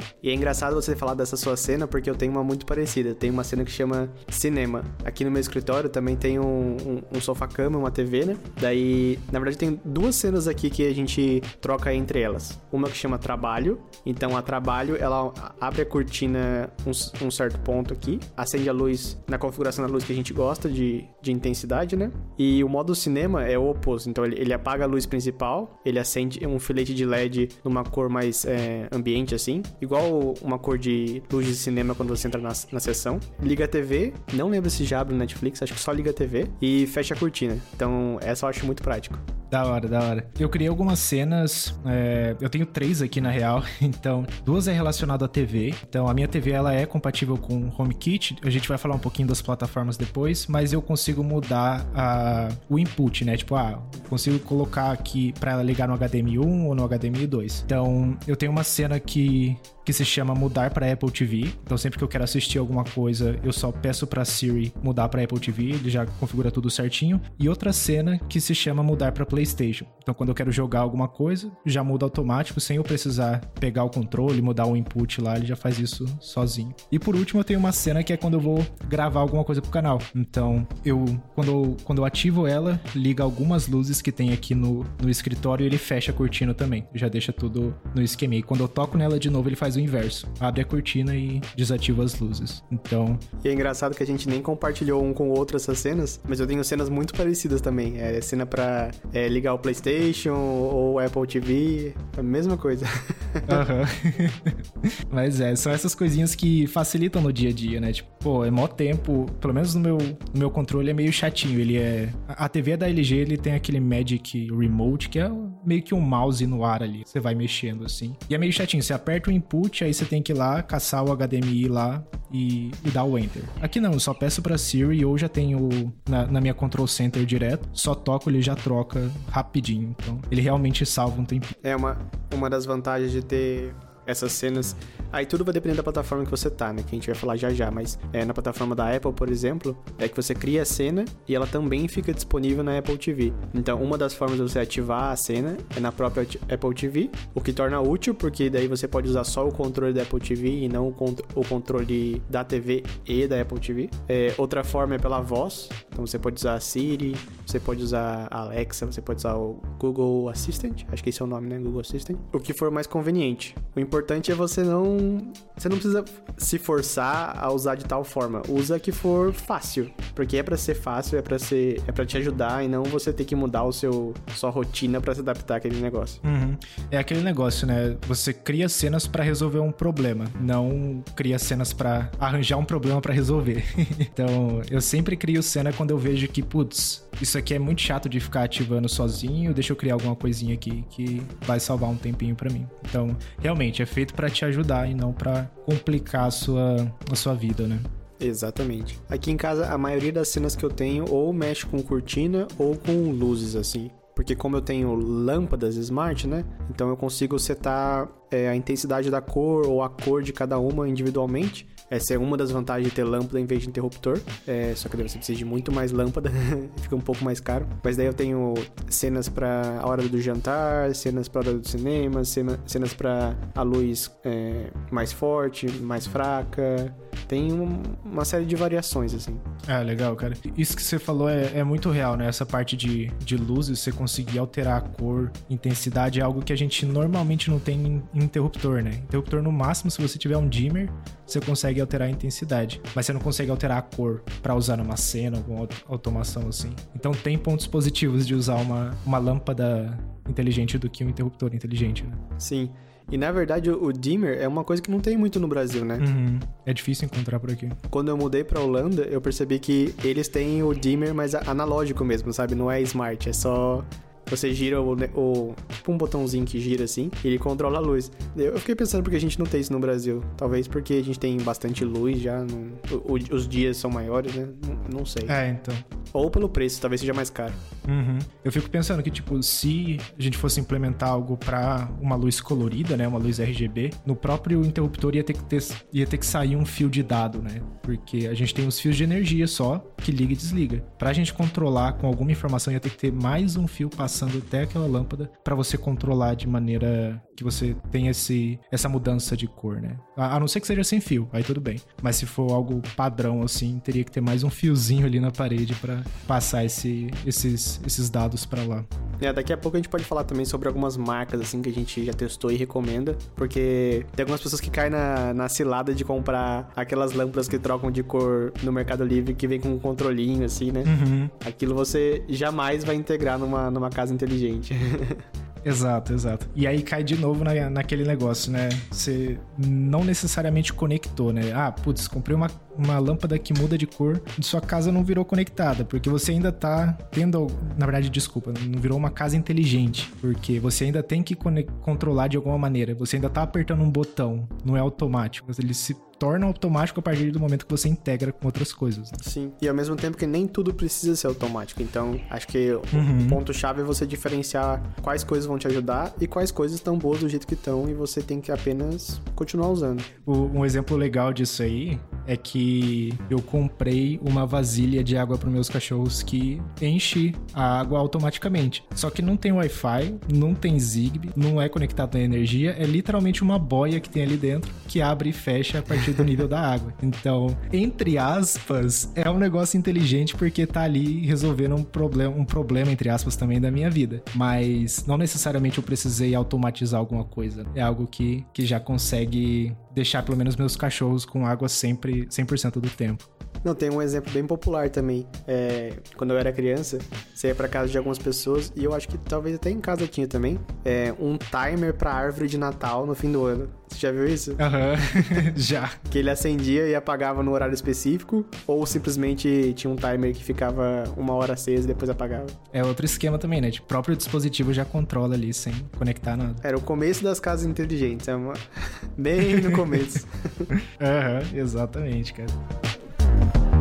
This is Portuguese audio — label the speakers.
Speaker 1: E é engraçado você falar dessa sua cena, porque eu tenho uma muito parecida. Tem uma cena que chama cinema. Aqui no meu escritório também tem um, um, um sofá-cama, uma TV, né? Daí, na verdade, tem duas cenas aqui que a gente troca entre elas. Uma que chama trabalho. Então, a trabalho, ela abre a cortina um, um certo ponto aqui, acende a luz na configuração da luz que a gente gosta de, de intensidade, né? E o modo cinema é o oposto. Então, ele, ele apaga a luz principal, ele acende um filete de LED numa cor mais é, ambiente, assim, igual uma cor de luz de cinema quando você entra na, na sessão. Liga a TV, não lembro se já abre no Netflix, acho que só liga a TV e fecha a cortina. Então, essa eu acho muito prático.
Speaker 2: Da hora, da hora. Eu criei algumas cenas, é, eu tenho três aqui na real, então duas é relacionado à TV. Então a minha TV ela é compatível com HomeKit. A gente vai falar um pouquinho das plataformas depois, mas eu consigo mudar a, o input, né? Tipo, ah, consigo colocar aqui para ela ligar no HDMI 1 ou no HDMI 2. Então eu tenho uma cena que que se chama mudar para Apple TV. Então sempre que eu quero assistir alguma coisa, eu só peço para Siri mudar para Apple TV, ele já configura tudo certinho. E outra cena que se chama mudar para PlayStation. Então quando eu quero jogar alguma coisa, já muda automático sem eu precisar pegar o controle, mudar o input lá, ele já faz isso sozinho. E por último, eu tenho uma cena que é quando eu vou gravar alguma coisa pro canal. Então, eu quando eu, quando eu ativo ela, liga algumas luzes que tem aqui no, no escritório ele fecha a cortina também. Já deixa tudo no esquema. E quando eu toco nela de novo, ele faz o inverso. Abre a cortina e desativa as luzes. Então.
Speaker 1: E é engraçado que a gente nem compartilhou um com o outro essas cenas, mas eu tenho cenas muito parecidas também. É cena pra é, ligar o PlayStation ou Apple TV, a mesma coisa.
Speaker 2: Uhum. mas é, são essas coisinhas que facilitam no dia a dia, né? Tipo, pô, é mó tempo, pelo menos no meu, no meu controle é meio chatinho. Ele é. A TV é da LG, ele tem aquele Magic Remote, que é meio que um mouse no ar ali. Você vai mexendo assim. E é meio chatinho. Você aperta o input aí você tem que ir lá, caçar o HDMI lá e, e dar o enter. Aqui não, eu só peço pra Siri ou já tenho na, na, minha Control Center direto, só toco, ele já troca rapidinho. Então, ele realmente salva um tempo.
Speaker 1: É uma, uma das vantagens de ter essas cenas. Aí tudo vai depender da plataforma que você tá, né? Que a gente vai falar já já. Mas é, na plataforma da Apple, por exemplo, é que você cria a cena e ela também fica disponível na Apple TV. Então, uma das formas de você ativar a cena é na própria Apple TV, o que torna útil, porque daí você pode usar só o controle da Apple TV e não o, o controle da TV e da Apple TV. É, outra forma é pela voz. Então, você pode usar a Siri, você pode usar a Alexa, você pode usar o Google Assistant. Acho que esse é o nome, né? Google Assistant. O que for mais conveniente. O importante é você não. Você não precisa se forçar a usar de tal forma. Usa que for fácil. Porque é para ser fácil, é para ser. É para te ajudar e não você ter que mudar o seu sua rotina para se adaptar àquele negócio.
Speaker 2: Uhum. É aquele negócio, né? Você cria cenas para resolver um problema, não cria cenas para arranjar um problema para resolver. então, eu sempre crio cena quando eu vejo que, putz, isso aqui é muito chato de ficar ativando sozinho, deixa eu criar alguma coisinha aqui que vai salvar um tempinho para mim. Então, realmente, é feito para te ajudar e não para complicar a sua, a sua vida, né?
Speaker 1: Exatamente. Aqui em casa, a maioria das cenas que eu tenho ou mexe com cortina ou com luzes, assim. Porque como eu tenho lâmpadas smart, né? Então eu consigo setar é, a intensidade da cor ou a cor de cada uma individualmente. Essa é uma das vantagens de ter lâmpada em vez de interruptor. É, só que daí você precisa de muito mais lâmpada, fica um pouco mais caro. Mas daí eu tenho cenas para a hora do jantar, cenas para a hora do cinema, cena, cenas para a luz é, mais forte, mais fraca. Tem um, uma série de variações, assim.
Speaker 2: Ah, legal, cara. Isso que você falou é, é muito real, né? Essa parte de, de luzes, você conseguir alterar a cor, intensidade, é algo que a gente normalmente não tem em interruptor, né? Interruptor, no máximo, se você tiver um dimmer, você consegue alterar a intensidade, mas você não consegue alterar a cor para usar numa cena, alguma automação assim. Então tem pontos positivos de usar uma, uma lâmpada inteligente do que um interruptor inteligente, né?
Speaker 1: Sim. E na verdade o dimmer é uma coisa que não tem muito no Brasil, né?
Speaker 2: Uhum. É difícil encontrar por aqui.
Speaker 1: Quando eu mudei pra Holanda, eu percebi que eles têm o dimmer, mas analógico mesmo, sabe? Não é smart, é só você gira o, o, Tipo um botãozinho que gira assim, e ele controla a luz. Eu fiquei pensando porque a gente não tem isso no Brasil. Talvez porque a gente tem bastante luz já. No, o, os dias são maiores, né? Não, não sei.
Speaker 2: É, então.
Speaker 1: Ou pelo preço, talvez seja mais caro.
Speaker 2: Uhum. Eu fico pensando que, tipo, se a gente fosse implementar algo para uma luz colorida, né? Uma luz RGB, no próprio interruptor ia ter que ter, ia ter que sair um fio de dado, né? Porque a gente tem os fios de energia só que liga e desliga. Pra gente controlar com alguma informação, ia ter que ter mais um fio passando até aquela lâmpada para você controlar de maneira que você tenha esse, essa mudança de cor, né? A, a não ser que seja sem fio, aí tudo bem. Mas se for algo padrão assim, teria que ter mais um fiozinho ali na parede para passar esse, esses, esses dados para lá.
Speaker 1: É, daqui a pouco a gente pode falar também sobre algumas marcas assim que a gente já testou e recomenda, porque tem algumas pessoas que caem na, na cilada de comprar aquelas lâmpadas que trocam de cor no Mercado Livre que vem com um controlinho assim, né?
Speaker 2: Uhum.
Speaker 1: Aquilo você jamais vai integrar numa, numa casa inteligente.
Speaker 2: Exato, exato. E aí cai de novo na, naquele negócio, né? Você não necessariamente conectou, né? Ah, putz, comprei uma, uma lâmpada que muda de cor e sua casa não virou conectada, porque você ainda tá tendo. Na verdade, desculpa, não virou uma casa inteligente, porque você ainda tem que controlar de alguma maneira. Você ainda tá apertando um botão, não é automático. Ele se torna automático a partir do momento que você integra com outras coisas. Né?
Speaker 1: Sim, e ao mesmo tempo que nem tudo precisa ser automático. Então, acho que uhum. o ponto-chave é você diferenciar quais coisas vão te ajudar e quais coisas estão boas do jeito que estão e você tem que apenas continuar usando.
Speaker 2: Um exemplo legal disso aí é que eu comprei uma vasilha de água para meus cachorros que enche a água automaticamente. Só que não tem Wi-Fi, não tem Zigbee, não é conectado à energia, é literalmente uma boia que tem ali dentro que abre e fecha a partir partir do nível da água. Então, entre aspas, é um negócio inteligente porque tá ali resolvendo um problema, um problema entre aspas também da minha vida. Mas não necessariamente eu precisei automatizar alguma coisa. É algo que, que já consegue deixar pelo menos meus cachorros com água sempre 100% do tempo.
Speaker 1: Não, tem um exemplo bem popular também. É, quando eu era criança, você ia pra casa de algumas pessoas, e eu acho que talvez até em casa tinha também, é, um timer pra árvore de Natal no fim do ano. Você já viu isso?
Speaker 2: Aham, uhum. já.
Speaker 1: Que ele acendia e apagava no horário específico, ou simplesmente tinha um timer que ficava uma hora acesa e depois apagava.
Speaker 2: É outro esquema também, né? De próprio dispositivo já controla ali sem conectar nada.
Speaker 1: Era o começo das casas inteligentes, é uma... bem no começo.
Speaker 2: Aham, uhum, exatamente, cara.